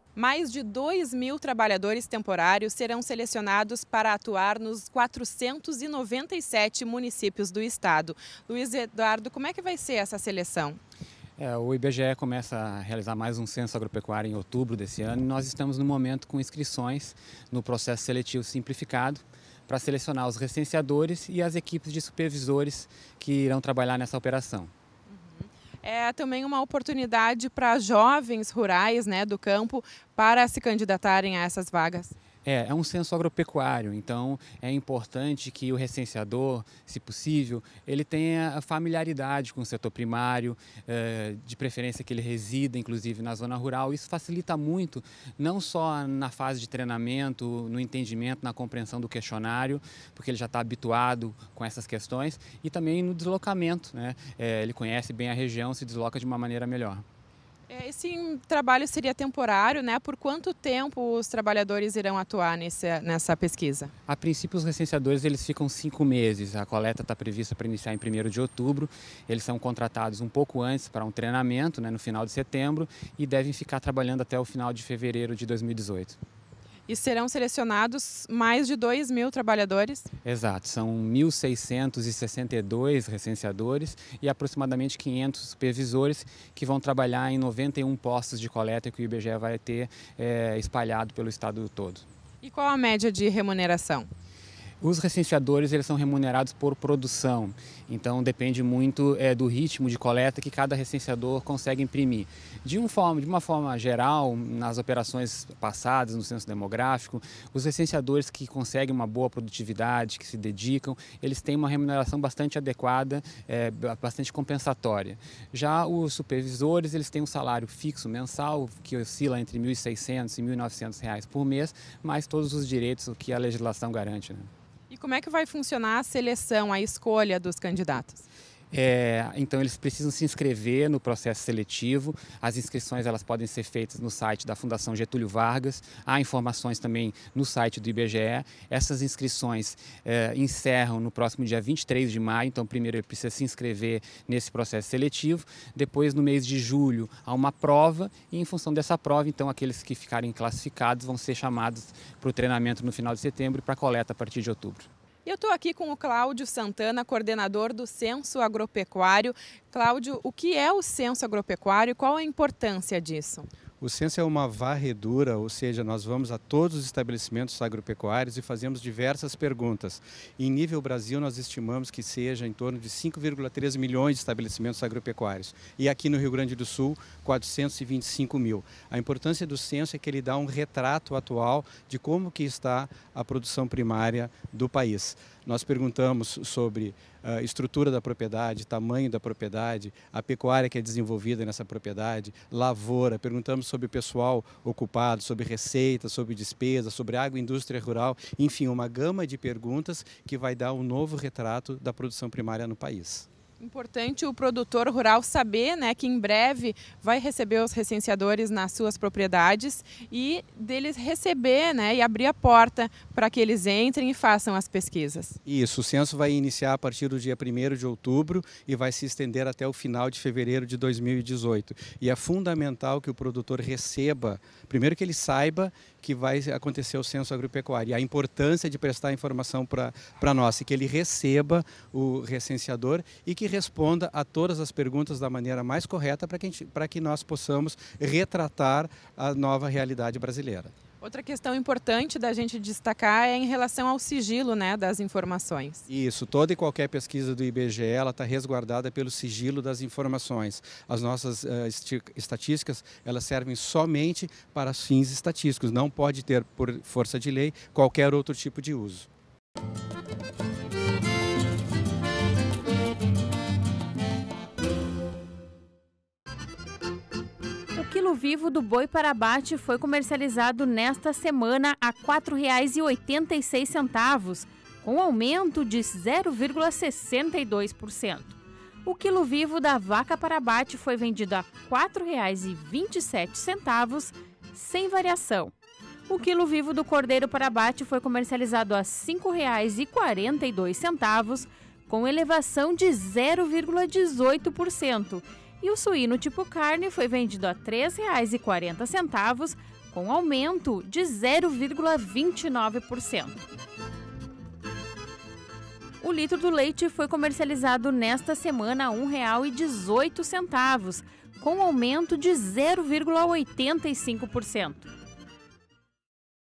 Mais de 2 mil trabalhadores temporários serão selecionados para atuar nos 497 municípios do estado. Luiz Eduardo, como é que vai ser essa seleção? É, o IBGE começa a realizar mais um censo agropecuário em outubro desse ano e nós estamos no momento com inscrições no processo seletivo simplificado para selecionar os recenseadores e as equipes de supervisores que irão trabalhar nessa operação. Uhum. É também uma oportunidade para jovens rurais né, do campo para se candidatarem a essas vagas. É, é um censo agropecuário, então é importante que o recenseador, se possível, ele tenha familiaridade com o setor primário, é, de preferência que ele resida, inclusive, na zona rural. Isso facilita muito, não só na fase de treinamento, no entendimento, na compreensão do questionário, porque ele já está habituado com essas questões, e também no deslocamento. Né? É, ele conhece bem a região, se desloca de uma maneira melhor. É, esse trabalho seria temporário, né? Por quanto tempo os trabalhadores irão atuar nessa, nessa pesquisa? A princípio, os recenseadores eles ficam cinco meses. A coleta está prevista para iniciar em 1 de outubro. Eles são contratados um pouco antes para um treinamento, né, no final de setembro, e devem ficar trabalhando até o final de fevereiro de 2018. E serão selecionados mais de 2 mil trabalhadores? Exato, são 1.662 recenseadores e aproximadamente 500 supervisores que vão trabalhar em 91 postos de coleta que o IBGE vai ter é, espalhado pelo estado todo. E qual a média de remuneração? Os recenseadores eles são remunerados por produção, então depende muito é, do ritmo de coleta que cada recenseador consegue imprimir. De, um forma, de uma forma geral, nas operações passadas no censo demográfico, os recenseadores que conseguem uma boa produtividade, que se dedicam, eles têm uma remuneração bastante adequada, é, bastante compensatória. Já os supervisores eles têm um salário fixo mensal que oscila entre R$ 1.600 e R$ 1.900 por mês, mais todos os direitos que a legislação garante. Né? E como é que vai funcionar a seleção, a escolha dos candidatos? É, então eles precisam se inscrever no processo seletivo. As inscrições elas podem ser feitas no site da Fundação Getúlio Vargas. Há informações também no site do IBGE. Essas inscrições é, encerram no próximo dia 23 de maio. Então primeiro ele precisa se inscrever nesse processo seletivo. Depois no mês de julho há uma prova e em função dessa prova então aqueles que ficarem classificados vão ser chamados para o treinamento no final de setembro e para a coleta a partir de outubro. Eu estou aqui com o Cláudio Santana, coordenador do Censo Agropecuário. Cláudio, o que é o Censo Agropecuário e qual a importância disso? O censo é uma varredura, ou seja, nós vamos a todos os estabelecimentos agropecuários e fazemos diversas perguntas. Em nível Brasil, nós estimamos que seja em torno de 5,3 milhões de estabelecimentos agropecuários. E aqui no Rio Grande do Sul, 425 mil. A importância do censo é que ele dá um retrato atual de como que está a produção primária do país. Nós perguntamos sobre a estrutura da propriedade, tamanho da propriedade, a pecuária que é desenvolvida nessa propriedade, lavoura, perguntamos sobre pessoal ocupado, sobre receita, sobre despesa, sobre agroindústria rural, enfim, uma gama de perguntas que vai dar um novo retrato da produção primária no país. Importante o produtor rural saber né, que em breve vai receber os recenseadores nas suas propriedades e deles receber né, e abrir a porta para que eles entrem e façam as pesquisas. Isso, o censo vai iniciar a partir do dia 1 de outubro e vai se estender até o final de fevereiro de 2018. E é fundamental que o produtor receba, primeiro que ele saiba que vai acontecer o censo agropecuário. E a importância de prestar informação para nós e que ele receba o recenseador e que responda a todas as perguntas da maneira mais correta para que, que nós possamos retratar a nova realidade brasileira. Outra questão importante da gente destacar é em relação ao sigilo né, das informações. Isso, toda e qualquer pesquisa do IBGE está resguardada pelo sigilo das informações. As nossas uh, estatísticas elas servem somente para fins estatísticos, não pode ter, por força de lei, qualquer outro tipo de uso. Quilo vivo do boi para abate foi comercializado nesta semana a R$ 4,86, com aumento de 0,62%. O quilo vivo da vaca para abate foi vendido a R$ 4,27, sem variação. O quilo vivo do cordeiro para abate foi comercializado a R$ 5,42, com elevação de 0,18% e o suíno tipo carne foi vendido a R$ 3,40, com aumento de 0,29%. O litro do leite foi comercializado nesta semana a R$ 1,18, com aumento de 0,85%.